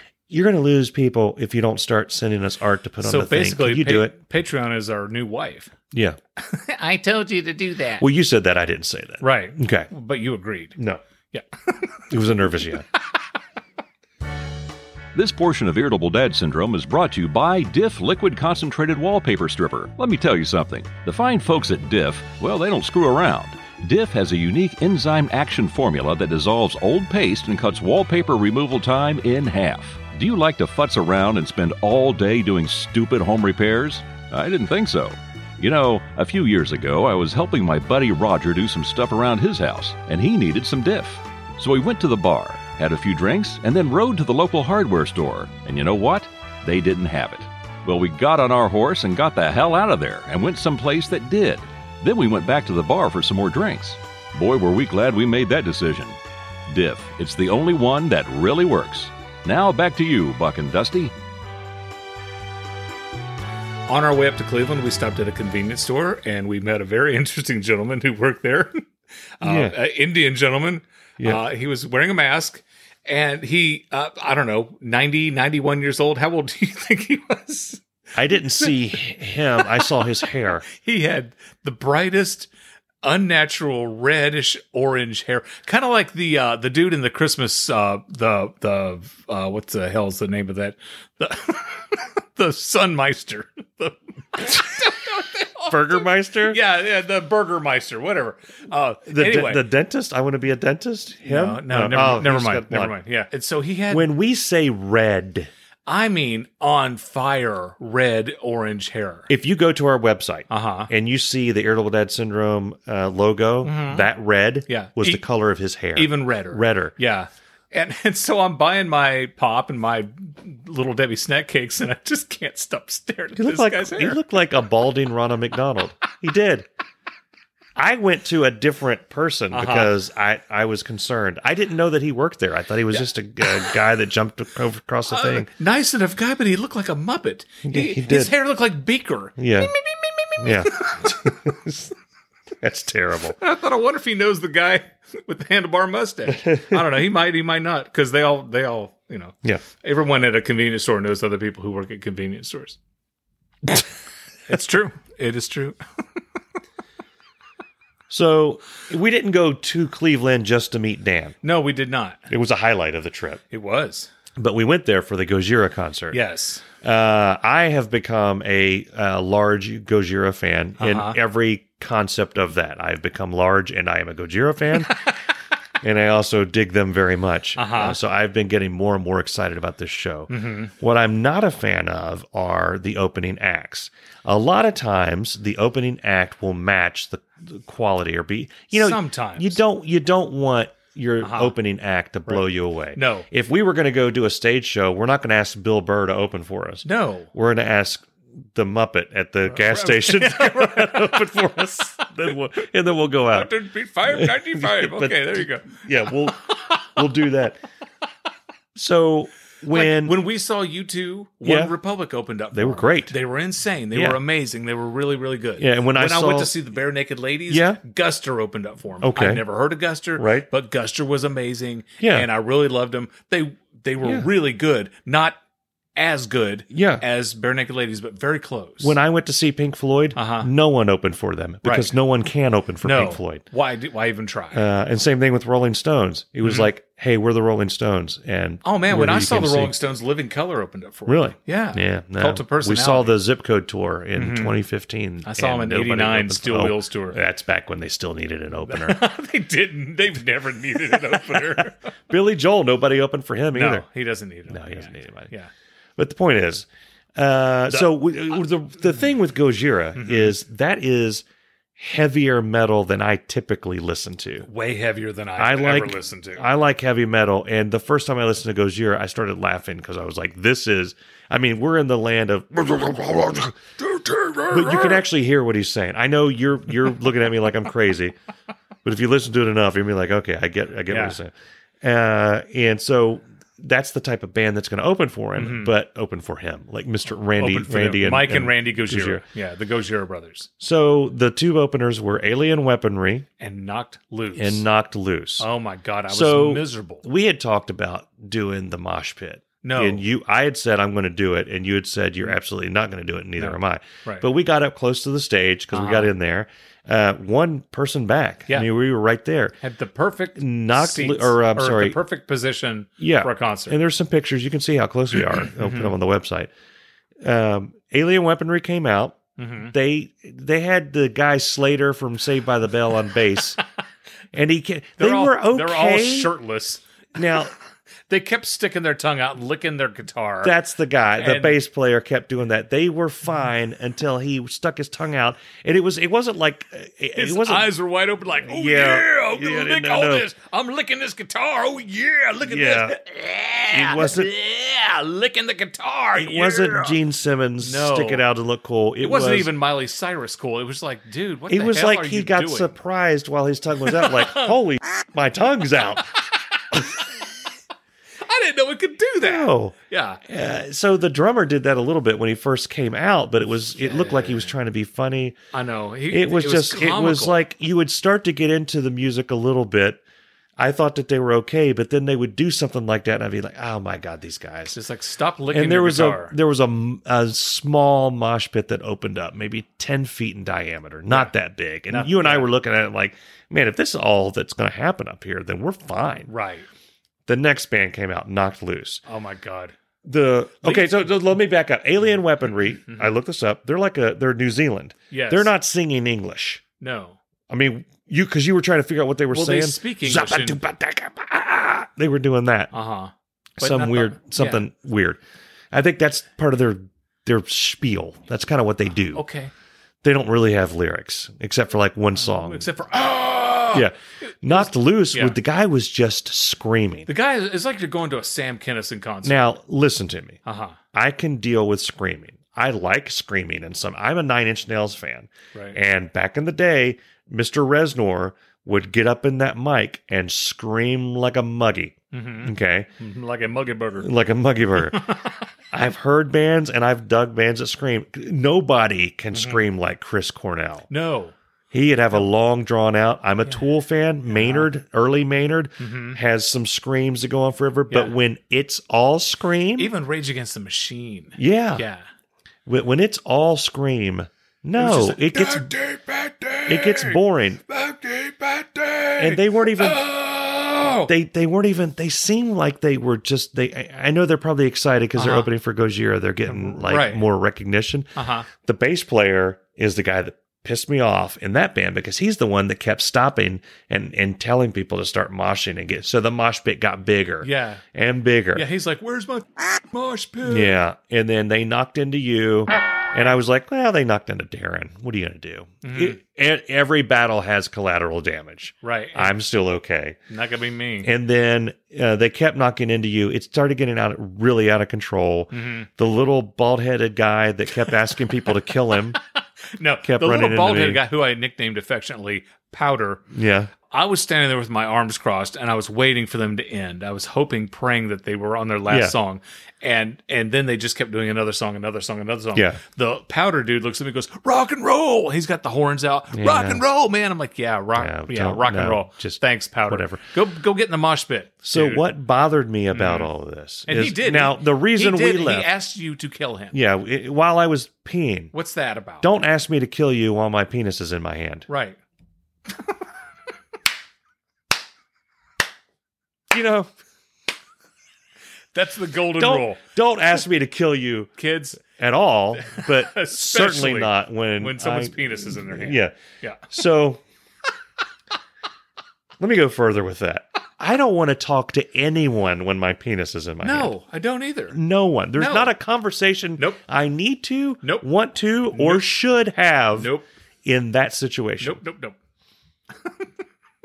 you're going to lose people if you don't start sending us art to put on So the thing. basically, Can you pa- do it. Patreon is our new wife. Yeah. I told you to do that. Well, you said that. I didn't say that. Right. Okay. But you agreed. No, Yeah. it was a nervous yeah. This portion of Irritable Dad Syndrome is brought to you by Diff Liquid Concentrated Wallpaper Stripper. Let me tell you something. The fine folks at Diff, well, they don't screw around. Diff has a unique enzyme action formula that dissolves old paste and cuts wallpaper removal time in half. Do you like to futz around and spend all day doing stupid home repairs? I didn't think so. You know, a few years ago, I was helping my buddy Roger do some stuff around his house, and he needed some diff. So we went to the bar, had a few drinks, and then rode to the local hardware store. And you know what? They didn't have it. Well, we got on our horse and got the hell out of there and went someplace that did. Then we went back to the bar for some more drinks. Boy, were we glad we made that decision. Diff, it's the only one that really works. Now back to you, Buck and Dusty. On our way up to Cleveland, we stopped at a convenience store and we met a very interesting gentleman who worked there. uh, Yeah. an Indian gentleman. Yeah. Uh, he was wearing a mask and he, uh, I don't know, 90, 91 years old. How old do you think he was? I didn't see him. I saw his hair. He had the brightest, unnatural reddish orange hair, kind of like the uh, the dude in the Christmas uh, the the uh, what the hell's the name of that the the Sunmeister. The, Burgermeister? Oh, yeah, yeah, the Burgermeister, whatever. Uh, The, de- anyway, the dentist? I want to be a dentist? Him? no, no, never, oh, never he's mind, got never one. mind. Yeah, and so he had When we say red, I mean, on fire, red, orange hair. if you go to our website Uh huh. and you see the irritable dad syndrome uh, logo, that red Mm-hmm. Yeah. was E- the color of his hair. Even redder. redder. Yeah. And, and so I'm buying my pop and my little Debbie snack cakes, and I just can't stop staring at He this looked like guy's he hair. looked like a balding Ronald McDonald. He did. I went to a different person Uh-huh. because I, I was concerned. I didn't know that he worked there. I thought he was just a, g- a guy that jumped over across the Uh, thing. nice enough guy, but he looked like a muppet. He, did- he His did. hair looked like Beaker. Yeah. Yeah. That's terrible. I thought, I wonder if he knows the guy with the handlebar mustache. I don't know. He might. He might not. Because they all, they all, you know, Yeah. everyone at a convenience store knows other people who work at convenience stores. it's true. It is true. So we didn't go to Cleveland just to meet Dan. No, we did not. It was a highlight of the trip. It was. But we went there for the Gojira concert. Yes. Uh, I have become a uh, large Gojira fan Uh-huh. in every concept of that. I've become large and I am a Gojira fan. and I also dig them very much. Uh-huh. Mm-hmm. Uh, so I've been getting more and more excited about this show. What I'm not a fan of are the opening acts. A lot of times the opening act will match the, the quality or be you know Sometimes. you don't you don't want your Uh-huh. opening act to blow you away. No. If we were going to go do a stage show, we're not going to ask Bill Burr to open for us. No. Uh, We're going to ask the Muppet at the gas station to open for us. Then we'll, and then we'll go out. Five ninety five. But- Okay, there you go. Yeah, we'll we'll do that. So when Like, when we saw you two, One Yeah. Republic opened up. They for were them. great. They were insane. They Yeah. were amazing. They were really, really good. Yeah, and when I went saw- to see the Bare Naked Ladies, Yeah. Guster opened up for them. Okay. I never heard of Guster, Right. But Guster was amazing. Yeah. and I really loved them. They they were Yeah. really good, not as good, Yeah. as Bare Naked Ladies, but very close. when I went to see Pink Floyd, Uh-huh. no one opened for them because Right. no one can open for no, Pink Floyd. why do, why even try? Uh, and same thing with Rolling Stones. It was like, hey, we're the Rolling Stones. And Mm-hmm. oh man, we're when who I you saw can the see. Rolling Stones, Living Color opened up for them. Really? Yeah, Yeah, no. Cult of personality. Mm-hmm. We saw the Zip Code tour in 2015. I saw and him in nobody '89 opened- Steel oh, Wheels tour. That's back when they still needed an opener. they didn't. They've never needed an opener. Billy Joel, nobody opened for him no, either. he doesn't need it. No, he doesn't need anybody. Yeah. But the point is, uh, so we, the Mm-hmm. the thing with Gojira is that is heavier metal than I typically listen to. Way heavier than I, I ever like- listened to. I like heavy metal, and the first time I listened to Gojira, I started laughing because I was like, "This is." I mean, we're in the land of, but you can actually hear what he's saying. I know you're you're looking at me like I'm crazy, but if you listen to it enough, you'll be like, "Okay, I get I get Yeah. what he's saying." Uh, and so that's the type of band that's going to open for him, but open for him, like Mr. Randy, Mm-hmm. Open for Randy, them. and Mike and, and- Randy Gojira. Gojira. Yeah, the Gojira brothers. So the tube openers were Alien Weaponry And knocked loose. and Knocked Loose. oh my god, I was So- miserable. we had talked about doing the mosh pit. No. Mm-hmm. And you I had said I'm going to do it and you had said you're absolutely not going to do it and neither No. am I. Right. Uh-huh. But we got up close to the stage cuz we got in there. Uh, one person back. Yeah. I mean we were right there. Had the perfect Knocked seats, lo- or, I'm sorry. the perfect position Yeah. for a concert. And there's some pictures you can see how close we are. I'll Mm-hmm. put them on the website. Um, Alien Weaponry came out. Mhm. They they had the guy Slater from Saved by the Bell on bass. and he ca- They're they all- were okay. They're all shirtless. Now, They kept sticking their tongue out and licking their guitar. That's the guy. The And- bass player kept doing that. They were fine until he stuck his tongue out, and it was it wasn't like it, His it wasn't eyes were wide open, like, oh Yeah. yeah, I'm Yeah, gonna no, lick no, all no. this. I'm licking this guitar. Oh yeah, look at Yeah. this. Yeah, wasn't- yeah, licking the guitar. it wasn't yeah. Gene Simmons No. stick it out and look cool. It, It wasn't was, even Miley Cyrus cool. It was like, dude, what It the was hell like are he you got doing? surprised while his tongue was out. Like holy, my tongue's out. I didn't know it could do that. Oh. Yeah, Uh, so the drummer did that a little bit when he first came out, but it was it looked like he was trying to be funny. I know. He- It was just it was comical. like you would start to get into the music a little bit. I thought that they were okay, but then they would do something like that, and I'd be like, "Oh my god, these guys!" just like stop licking And there your was guitar. a there was a, m- a small mosh pit that opened up, maybe ten feet in diameter, not that big. And you and I were looking at it like, "Man, if this is all that's going to happen up here, then we're fine." right. The next band came out, knocked loose. Oh my god. The okay, so, so let me back up. Alien Weaponry. I looked this up. They're like a they're New Zealand. Yes. They're not singing English. No. I mean, you because you were trying to figure out what they were Well, they saying. speak English in- Zapatubadakaba. They were doing that. Uh huh. but not Some the- weird yeah. something weird. I think that's part of their their spiel. That's kind of what they do. Okay. They don't really have lyrics except for like one song. Except for oh yeah, knocked loose. yeah. with The guy was just screaming. The guy is it's like you're going to a Sam Kinison concert. now listen to me. uh huh. I can deal with screaming. I like screaming, and some. I'm a Nine Inch Nails fan. Right. And back in the day, Mr. Reznor would get up in that mic and scream like a muggy. Okay. Mhm, Like a muggy burger. Like a muggy burger. I've heard bands and I've dug bands that scream. Nobody can scream like Chris Cornell. No. He'd have a long drawn out. I'm a Tool fan. Maynard, early Maynard, has some screams that go on forever. But Yeah. when it's all scream, Even Rage Against the Machine. yeah. Yeah. When, when it's all scream, no, it, gets it gets boring. And they weren't even they they weren't even they seem like they were just they i I know they're probably excited because they're Uh-huh. opening for gojira they're getting like Right. more recognition Uh huh. the bass player is the guy that pissed me off in that band because he's the one that kept stopping and and telling people to start moshing and get so the mosh pit got bigger Yeah. and bigger Yeah. He's like, "Where's my mosh pit?" Yeah. and then they knocked into you and i was like well they knocked into darren what are you gonna do Mhm. It- e- every battle has collateral damage Right. i'm still okay not gonna be me. and then uh, they kept knocking into you. It started getting out really out of control. Mhm. The little bald headed guy that kept asking people to kill him. No, Kept the running little into bald headed me. guy who I nicknamed affectionately Powder. Yeah, I was standing there with my arms crossed and I was waiting for them to end. I was hoping, praying that they were on their last Yeah. song. And and then they just kept doing another song, another song, another song. Yeah. The powder dude looks at me and goes, Rock and roll. He's got the horns out. Rock and roll, man. I'm like, Yeah, rock Yeah, yeah, don't- rock and no, roll. just Just thanks, powder. whatever. Go go get in the mosh pit. So dude. Mm-hmm. what bothered me about all of this? and is- he did Now He- the reason he did, we left. he asked you to kill him. yeah, it- while I was peeing. What's that about? Don't ask me to kill you while my penis is in my hand. Right. You know, That's the golden don't rule. don't ask me to kill you Kids, at all, but Especially certainly not when when someone's I- penis is in their hand. Yeah. Yeah. So let me go further with that. I don't want to talk to anyone when my penis is in my hand. No, I don't either. No one. There's No. not a conversation Nope. I need to, Nope. want to, or should have Nope. in that situation. Nope, nope, nope.